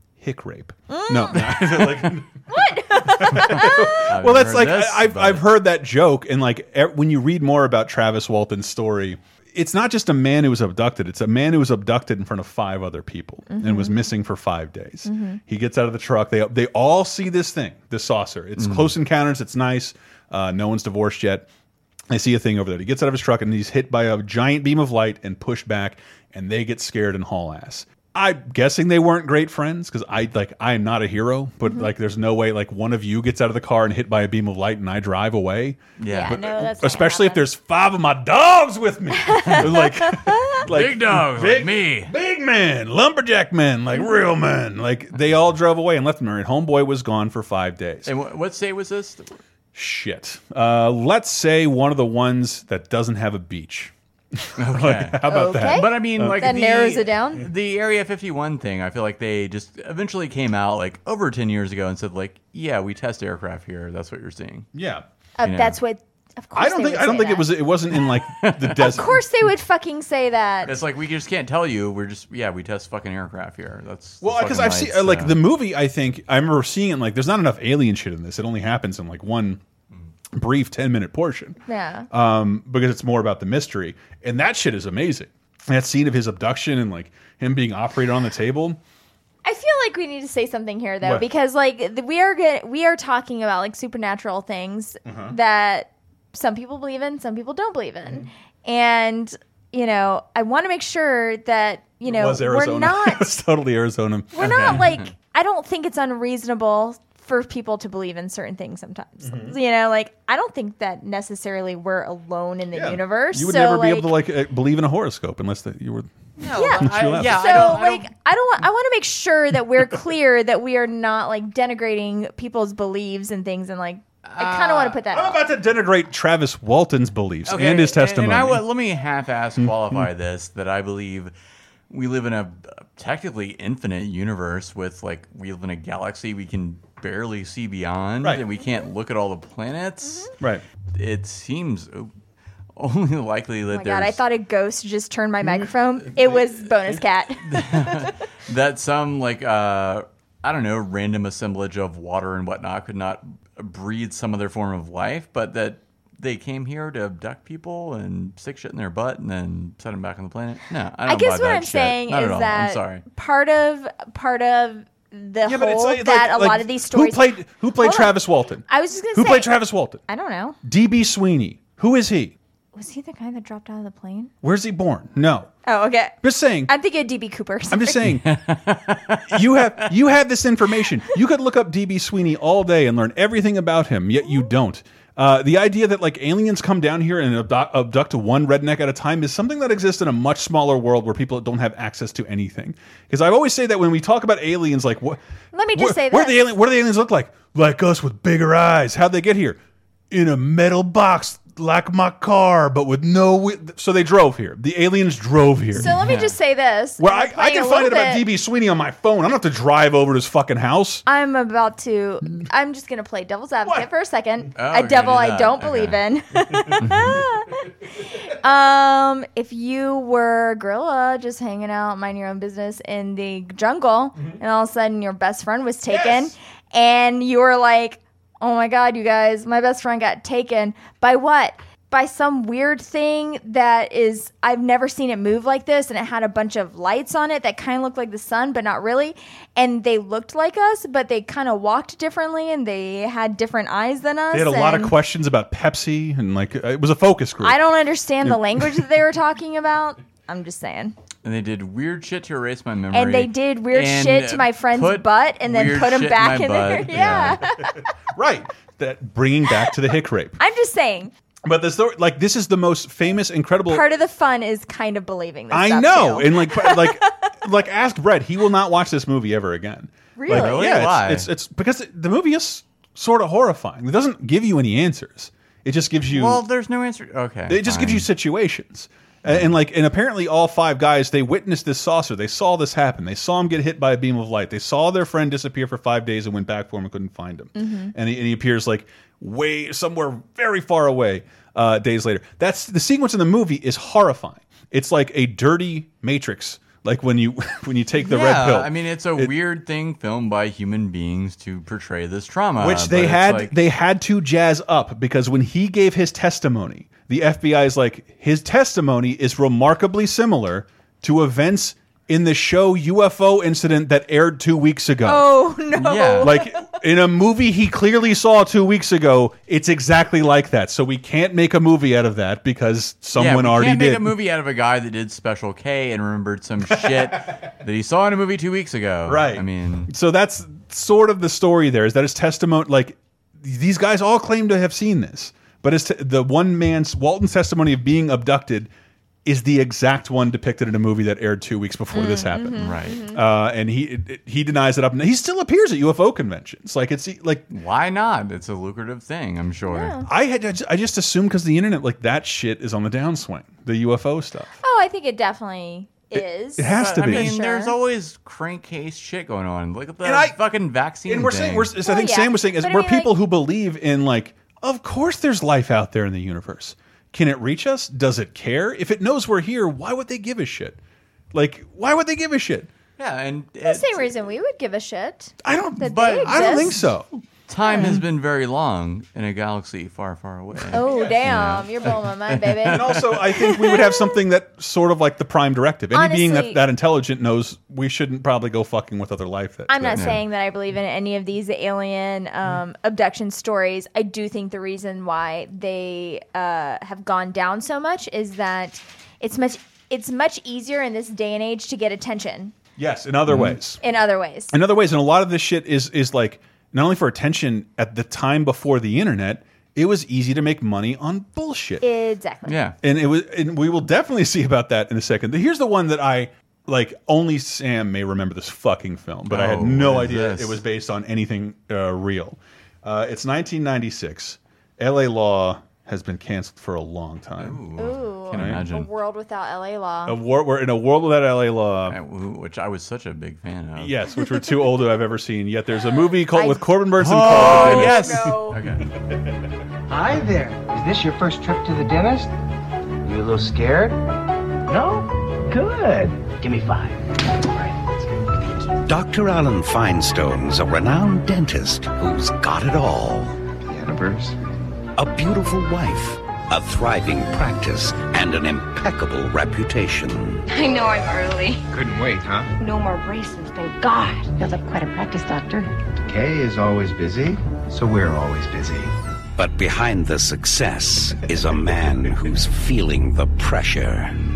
hick rape. Mm. No. I've well, that's heard like this, I, I've I've heard that joke, and like e- when you read more about Travis Walton's story, it's not just a man who was abducted; it's a man who was abducted in front of five other people and was Mm-hmm. Mhm. missing for five days. Mhm. He gets out of the truck. They they all see this thing, this saucer. It's Mhm. close encounters. It's nice. Uh, no one's divorced yet. I see a thing over there. He gets out of his truck and he's hit by a giant beam of light and pushed back, and they get scared and haul ass. I'm guessing they weren't great friends because I like I am not a hero, but Mhm. like there's no way like one of you gets out of the car and hit by a beam of light and I drive away. Yeah. Yeah, no, that's not especially if there's five of my dogs with me, like like Big dogs, like me. big man, lumberjack man, like real man. Like they all drove away and left him. there, And homeboy was gone for five days. And wh- what state was this? Shit. Uh, let's say one of the ones that doesn't have a beach. Like, how about that? But I mean, Uh, like That the, narrows it down? The Area 51 thing, I feel like they just eventually came out like over 10 years ago and said like, yeah, we test aircraft here. That's what you're seeing. Yeah. Uh, That's what. Of course. I don't they think would I don't say think that. it was. It wasn't in like the Of desert. course, they would fucking say that. It's like we just can't tell you. We're just yeah, we test fucking aircraft here. That's Well, because I've seen uh, like the movie. I think I remember seeing it. and, Like, there's not enough alien shit in this. It only happens in like one brief ten minute portion. Yeah. Um, because it's more about the mystery, and that shit is amazing. That scene of his abduction and like him being operated on the table. I feel like we need to say something here though, What? because like th- we are good, we are talking about like supernatural things Uh-huh. that some people believe in, some people don't believe in, and you know, I want to make sure that you know was Arizona. we're not it was totally Arizona. we're not like I don't think it's unreasonable for people to believe in certain things sometimes. Mhm. You know, like I don't think that necessarily we're alone in the universe. You would so, never like, be able to like uh, believe in a horoscope unless that you were. yeah, Teach you I- less. yeah, I So don't- I like, I don't want. I want to make sure that we're clear that we are not like denigrating people's beliefs and things, and like, I kind of want to put that. oh I'm out. about to denigrate Travis Walton's beliefs and his testimony. Mm-hmm. And I would- let me half-ass qualify this that I believe we live in a technically infinite universe with like we live in a galaxy we can barely see beyond Right. and we can't look at all the planets. Right. It seems o- only likely that Oh my there's god! I thought a ghost just turned my microphone. It was bonus cat. that some like uh I don't know random assemblage of water and whatnot could not breed some other form of life, but that they came here to abduct people and stick shit in their butt and then set them back on the planet. No, I, I, don't buy guess what that I'm shit. saying Not at is all. that I'm sorry. part of part of the Yeah, but it's whole like- that like- a lot like, of these stories Who played Who played Hold on. Travis Walton? I was just gonna Who say played Travis Walton? I don't know. DB Sweeney. Who is he? Was he the guy that dropped out of the plane? Where's he born? No. Oh, okay. Just saying. I'm thinking of DB Cooper. I'm just saying, you have you have this information. You could look up DB Sweeney all day and learn everything about him, yet you don't. Uh, the idea that like aliens come down here and abduct, abduct one redneck at a time is something that exists in a much smaller world where people don't have access to anything. Because I always say that when we talk about aliens, like what? Let me just where, say where this. the alien? What do the aliens look like? Like us with bigger eyes. How'd they get here? In a metal box, like my car, but with no. wi- So they drove here. The aliens drove here. So let me just say this. Well, I'm I, I playing can a find it little about bit- DB Sweeney on my phone. I don't have to drive over to his fucking house. I'm about to. I'm just going to play devil's advocate for a Mm. second. Oh, a okay, devil do I that. don't believe in. um, if you were a gorilla just hanging out, mind your own business in the jungle, Mm-hmm. and all of a sudden your best friend was taken, and you were like, oh my God, you guys, my best friend got taken. By what? By some weird thing that is, I've never seen it move like this. And it had a bunch of lights on it that kind of looked like the sun, but not really. And they looked like us, but they kind of walked differently and they had different eyes than us. They had a lot of and- questions about Pepsi and like uh, it was a focus group. I don't understand the Yeah. language that they were talking about. I'm just saying. And they did weird shit to erase my memory. And they did weird And, shit to uh, my friend's put butt and then weird put him shit back my in there. butt. Yeah. right. That bringing back to the hick rape. I'm just saying. But this like this is the most famous, incredible. Part of the fun is kind of believing this. I stuff, know, too. and like like like ask Brett. He will not watch this movie ever again. Like, Really? Really? yeah. Why? It's, it's it's because the movie is sort of horrifying. It doesn't give you any answers. It just gives you well, there's no answer. Okay. It just gives you situations. And, and like, and apparently, all five guys they witnessed this saucer. They saw this happen. They saw him get hit by a beam of light. They saw their friend disappear for five days and went back for him and couldn't find him. Mhm. And, he, and he appears like way somewhere very far away uh, days later. That's the sequence in the movie is horrifying. It's like a dirty Matrix, like when you when you take the red Yeah, pill. I mean, it's a weird thing filmed by human beings to portray this trauma, which but they it's had like- they had to jazz up because when he gave his testimony, the FBI is like his testimony is remarkably similar to events in the show UFO incident that aired 2 weeks ago. Oh, no. Yeah. Like in a movie he clearly saw 2 weeks ago, it's exactly like that. So we can't make a movie out of that because someone yeah, we already can't did. Make a movie out of a guy that did Special K and remembered some shit that he saw in a movie two weeks ago. Right. I mean, So that's sort of the story there is that his testimony, like these guys all claim to have seen this, but it's the one man's Walton's testimony of being abducted is the exact one depicted in a movie that aired two weeks before this happened. Right. Uh, and he, it- it- he denies it up and he still appears at UFO conventions. Like it's like, why not? It's a lucrative thing, I'm sure. I had, I ju- I just assumed because the internet, like that shit is on the downswing, the UFO stuff. Oh, I think it definitely is. it has to I be. mean, Sure. there's always crankcase shit going on. Look at the And I- fucking vaccine. and we're thing. saying we're, so I think Sam was saying is Oh, But I we're mean, people who believe in like of course there's life out there in the universe. Can it reach us? Does it care? If it knows we're here, why would they give a shit? Like why would they give a shit? yeah, and The same reason we would give a shit. I don't. That but they I don't think exist. so. Time Hmm. has been very long in a galaxy far, far away. Oh Yeah. damn! You're blowing my mind, baby. And also, I think we would have something that sort of like the prime directive. Any being Honestly- that, that intelligent knows we shouldn't probably go fucking with other life. That I'm not saying that I believe in any of these alien um, abduction stories. I do think the reason why they uh, have gone down so much is that it's much it's much easier in this day and age to get attention Yes, in other Mhm. ways. in other ways. in other ways and a lot of this shit is is like not only for attention at the time before the internet it was easy to make money on bullshit Exactly. and it was and we will definitely see about that in a second here's the one that i like only sam may remember this fucking film but i had Oh, no what is idea this? it was based on anything uh, real uh, it's 1996 la law has been canceled for a long time Ooh, Can't a imagine. world without LA law. a war, we're in a world without LA law, which I was such a big fan of. Yes, which we're too old to have ever seen. Yet there's a movie called with Corbin Burns and Oh, Paul. Rudd. yes. Hi there. Is this your first trip to the dentist? You a little scared? No? Good. Give me five. Dr. Alan Feinstein's a renowned dentist who's got it all. The universe. A beautiful wife, a thriving practice, and an impeccable reputation. I know I'm early. Couldn't wait, huh? No more braces, thank God. Feels like quite a practice, doctor. Kay is always busy, so we're always busy. But behind the success is a man who's feeling the pressure.